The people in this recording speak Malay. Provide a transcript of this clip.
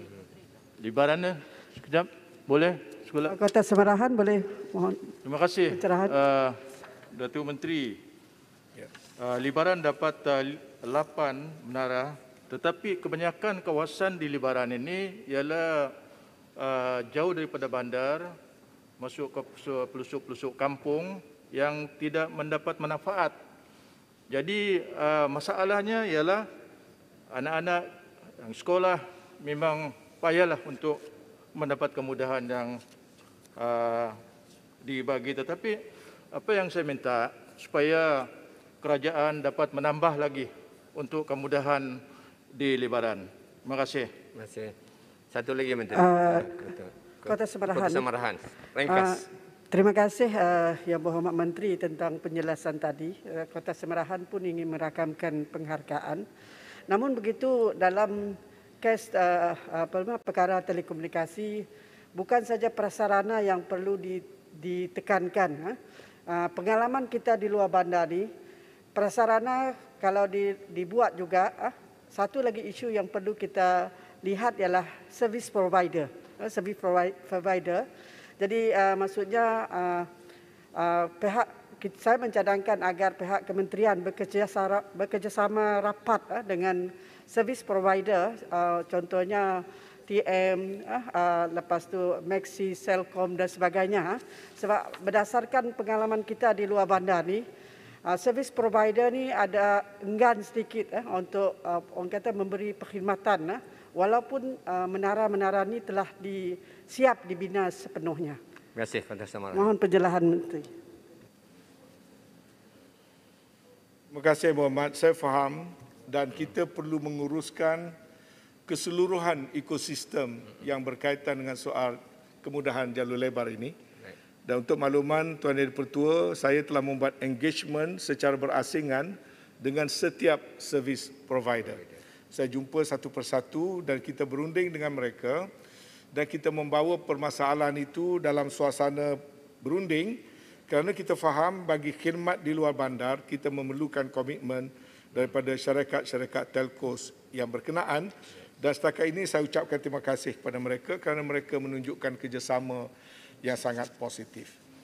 Libaran eh? sekejap. Boleh? Sekolah. Kota Semerahan boleh mohon. Terima kasih. Pencerahan. Uh, Datuk Menteri. Ya. Uh, Libaran dapat uh, 8 menara tetapi kebanyakan kawasan di Libaran ini ialah uh, jauh daripada bandar masuk ke pelosok-pelosok kampung yang tidak mendapat manfaat. Jadi uh, masalahnya ialah anak-anak yang sekolah memang payahlah untuk mendapat kemudahan yang uh, dibagi tetapi apa yang saya minta supaya kerajaan dapat menambah lagi untuk kemudahan di Libaran. Terima kasih. Terima kasih. Satu lagi Menteri. Uh, Betul. Kota Semerahan. Kota Semarahan. Ah, Ringkas. terima kasih uh, Yang Berhormat Menteri tentang penjelasan tadi. Uh, Kota Semerahan pun ingin merakamkan penghargaan. Namun begitu dalam kes uh, apa nama, perkara telekomunikasi bukan saja prasarana yang perlu di, ditekankan. Ha? Uh, pengalaman kita di luar bandar ni prasarana kalau di, dibuat juga ah, satu lagi isu yang perlu kita lihat ialah service provider. Ah, service provi- provider. Jadi uh, maksudnya uh, uh, pihak saya mencadangkan agar pihak kementerian bekerjasama, bekerjasama rapat uh, dengan service provider uh, contohnya TM uh, uh, lepas tu Maxi Celcom dan sebagainya uh, sebab berdasarkan pengalaman kita di luar bandar ni Uh, service provider ni ada enggan sedikit eh, untuk uh, orang kata memberi perkhidmatan eh, walaupun uh, menara-menara ni telah disiap dibina sepenuhnya. Terima kasih Kota Semarahan. Mohon penjelasan menteri. Terima kasih Muhammad. Saya faham dan kita perlu menguruskan keseluruhan ekosistem yang berkaitan dengan soal kemudahan jalur lebar ini. Dan untuk makluman Tuan Yang Pertua, saya telah membuat engagement secara berasingan dengan setiap service provider. Saya jumpa satu persatu dan kita berunding dengan mereka dan kita membawa permasalahan itu dalam suasana berunding kerana kita faham bagi khidmat di luar bandar kita memerlukan komitmen daripada syarikat-syarikat telcos yang berkenaan dan setakat ini saya ucapkan terima kasih kepada mereka kerana mereka menunjukkan kerjasama yang sangat positif.